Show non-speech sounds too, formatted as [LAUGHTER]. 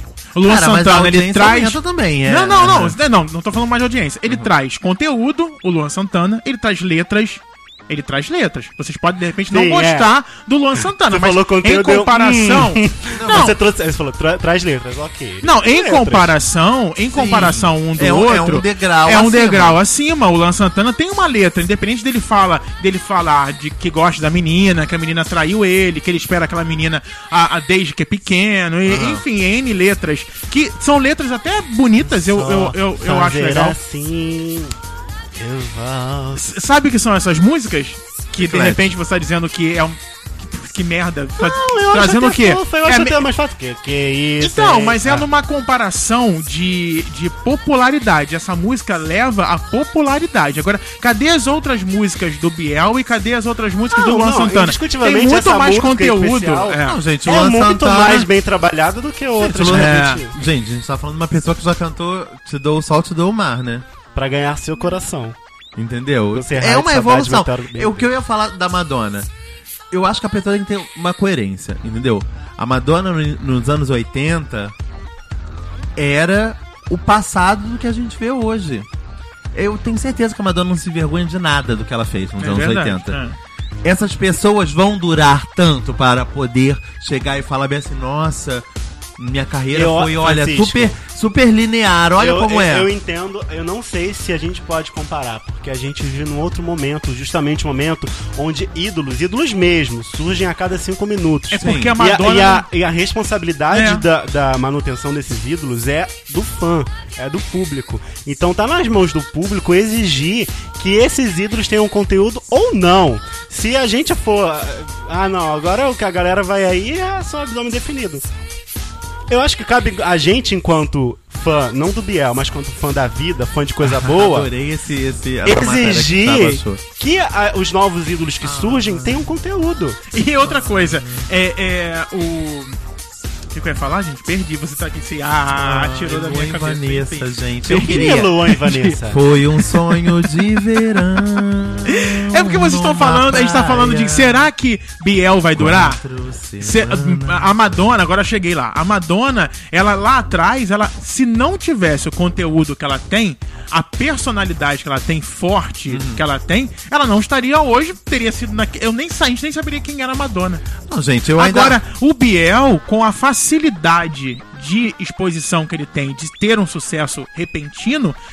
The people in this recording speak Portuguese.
O Luan Cara, mas a Santana, ele audiência traz. aumenta também, é. Não, não, não, não, não, não tô falando mais de audiência. Ele traz conteúdo, o Luan Santana, ele traz letras. Ele traz letras. Vocês podem, de repente, não Sim, é. gostar do Luan Santana, Você mas falou conteúdo, em comparação. eu- Hum. Não, Você, trouxe, você falou, tra- traz letras, ok. não, em Letras. comparação, em comparação um do É um- é um outro, degrau é um acima. degrau acima. O Luan Santana tem uma letra, independente dele fala, dele falar de que gosta da menina, que a menina traiu ele, que ele espera aquela menina a, a desde que é pequeno, e, enfim, n letras que são letras até bonitas, eu eu, eu, eu acho Fazer legal. Assim, eu volto. S- Sabe o que são essas músicas que de Chiclete. repente você tá dizendo que é um que, que merda, Tá Não, eu acho trazendo até o quê? fofa, eu É acho me- até mais fácil. Que, que isso, Então, hein? mas é Ah. numa comparação de, de popularidade. Essa música leva a popularidade. Agora, cadê as outras músicas do Biel e cadê as outras músicas Não, do Luan não, Santana? indiscutivelmente Tem muito essa mais música conteúdo. especial- É. Não, gente, o É Luan muito Santana. mais bem trabalhado do que outras. Luan- né, É. gente? Gente, a gente tá falando de uma pessoa que já cantou Te dou o sol, te dou o mar, né? Pra ganhar seu coração. Entendeu? Você é errar de uma saudade, evolução. Meteoro Baby. É o que eu ia falar da Madonna. Eu acho que a pessoa tem que ter uma coerência, entendeu? A Madonna no- nos anos 80 era o passado do que a gente vê hoje. Eu tenho certeza que a Madonna não se vergonha de nada do que ela fez nos É anos verdade, 80 é. essas pessoas vão durar tanto para poder chegar e falar bem assim, nossa, minha carreira Eu- foi, olha, Francisco. super, super linear, olha eu, eu- como é. Eu entendo, eu não sei se a gente pode comparar, porque a gente vive num outro momento, justamente um momento onde ídolos, ídolos mesmo, surgem a cada cinco minutos. É Sim. porque a E a, Madonna. e a- e a responsabilidade É. da, da manutenção desses ídolos é do fã, é do público. Então tá nas mãos do público exigir que esses ídolos tenham conteúdo ou não. Se a gente for. Ah, não, agora o que a galera vai aí é só abdômen definido. Eu acho que cabe a gente, enquanto fã, não do Biel, mas quanto fã da vida, fã de [LAUGHS] coisa boa, Adorei esse, esse essa matéria que Gustavo exigir achou. que ah, os novos ídolos que surgem tenham conteúdo. E outra coisa, é, é o. O que que eu ia falar, gente? Perdi. Você tá aqui assim. Ah, tirou da Oi, minha cabeça. Vanessa, Enfim. gente. Eu E queria. Luan e [LAUGHS] Vanessa? Foi um sonho de verão. [LAUGHS] É porque vocês estão falando, a gente tá falando de será que Biel vai durar? Se- a Madonna, agora eu cheguei lá. A Madonna, ela lá atrás, ela se não tivesse o conteúdo que ela tem, a personalidade que ela tem, forte que ela tem, ela não estaria hoje, teria sido naque- Eu nem sa- a gente nem saberia quem era a Madonna. Não, gente, eu ainda. Agora, o Biel, com a facilidade de exposição que ele tem, de ter um sucesso repentino,